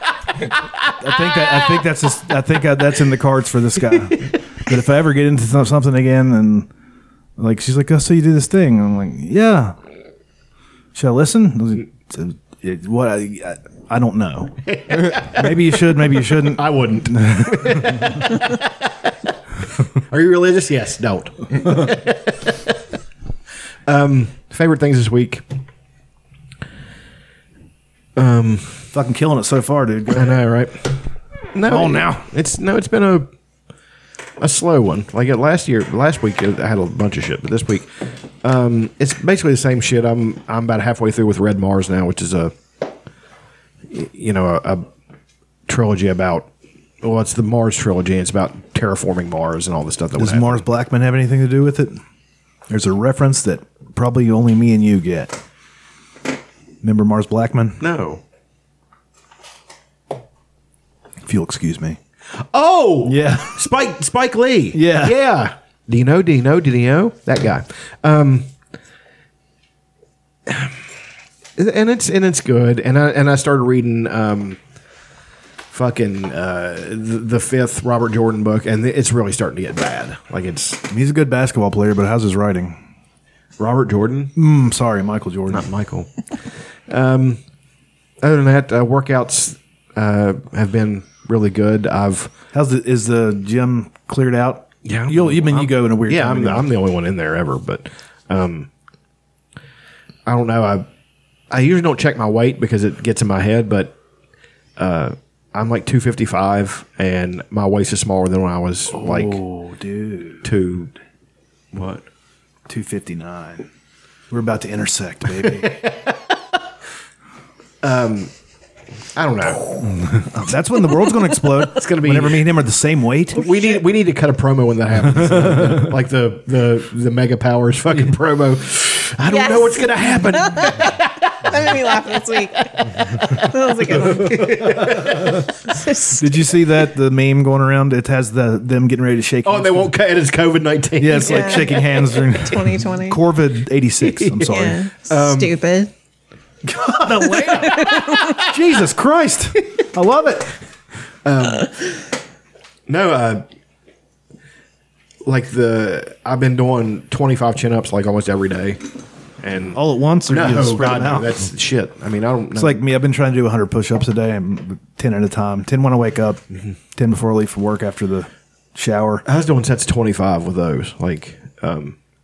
think that I think that's just, I think I, that's in the cards for this guy. But if I ever get into some- something again, and like she's like, "Oh, so you do this thing?" I'm like, "Yeah." Should I listen? I was like, "So, it- What I, I I don't know. maybe you should. Maybe you shouldn't. I wouldn't. Are you religious? Yes. Don't. um, favorite things this week. Um, fucking killing it so far, dude. I know, right? Oh, No, Come on it- now. It's no, it's been a a slow one. Like uh, last year, last week uh, I had a bunch of shit, but this week, um, it's basically the same shit. I'm I'm about halfway through with Red Mars now, which is a y- you know a, a trilogy about well, it's the Mars trilogy. and It's about terraforming Mars and all the stuff that was Does Mars Blackman have anything to do with it? There's a reference that probably only me and you get. Remember Mars Blackman? No. If you'll excuse me. Oh yeah, Spike Spike Lee. Yeah. yeah. Dino Dino Dino that guy. Um, and it's and it's good. And I and I started reading um, fucking uh, the, the fifth Robert Jordan book, and it's really starting to get bad. Like it's He's a good basketball player, but how's his writing? Robert Jordan. Mm, sorry, Michael Jordan. Not Michael. Um, other than that, uh, workouts uh, have been really good. I've how's the, is the gym cleared out? Yeah, you'll you mean you go in a weird. yeah, time I'm the, anyway. I'm the only one in there ever, but um, I don't know. I I usually don't check my weight because it gets in my head, but uh, I'm like 255, and my waist is smaller than when I was like Oh, dude. two. What? 259. We're about to intersect, baby. um, I don't know. That's when the world's going to explode. It's going to be Oh, Whenever me and him are the same weight. We need we need to cut a promo when that happens, like the the the Mega Powers fucking promo. I don't know what's going to happen. that made me laugh this week. That was a good one. Did you see that the meme going around? It has the them getting ready to shake. Oh, and they won't cut it. It's COVID nineteen. Yeah, it's Yeah. like shaking hands during 2020. Corvid eighty six. I'm sorry. Yeah. Stupid. Jesus Christ, I love it. Um, no, uh, like the I've been doing twenty five chin ups like almost every day, and all at once. Or no, you just spread God, them no, out? that's shit. I mean, I don't. It's like me. I've been trying to do 100 push-ups a day, and 10 at a time. 10 when I wake up, Mm-hmm. 10 before I leave for work after the shower. I was doing sets 25 with those, like um,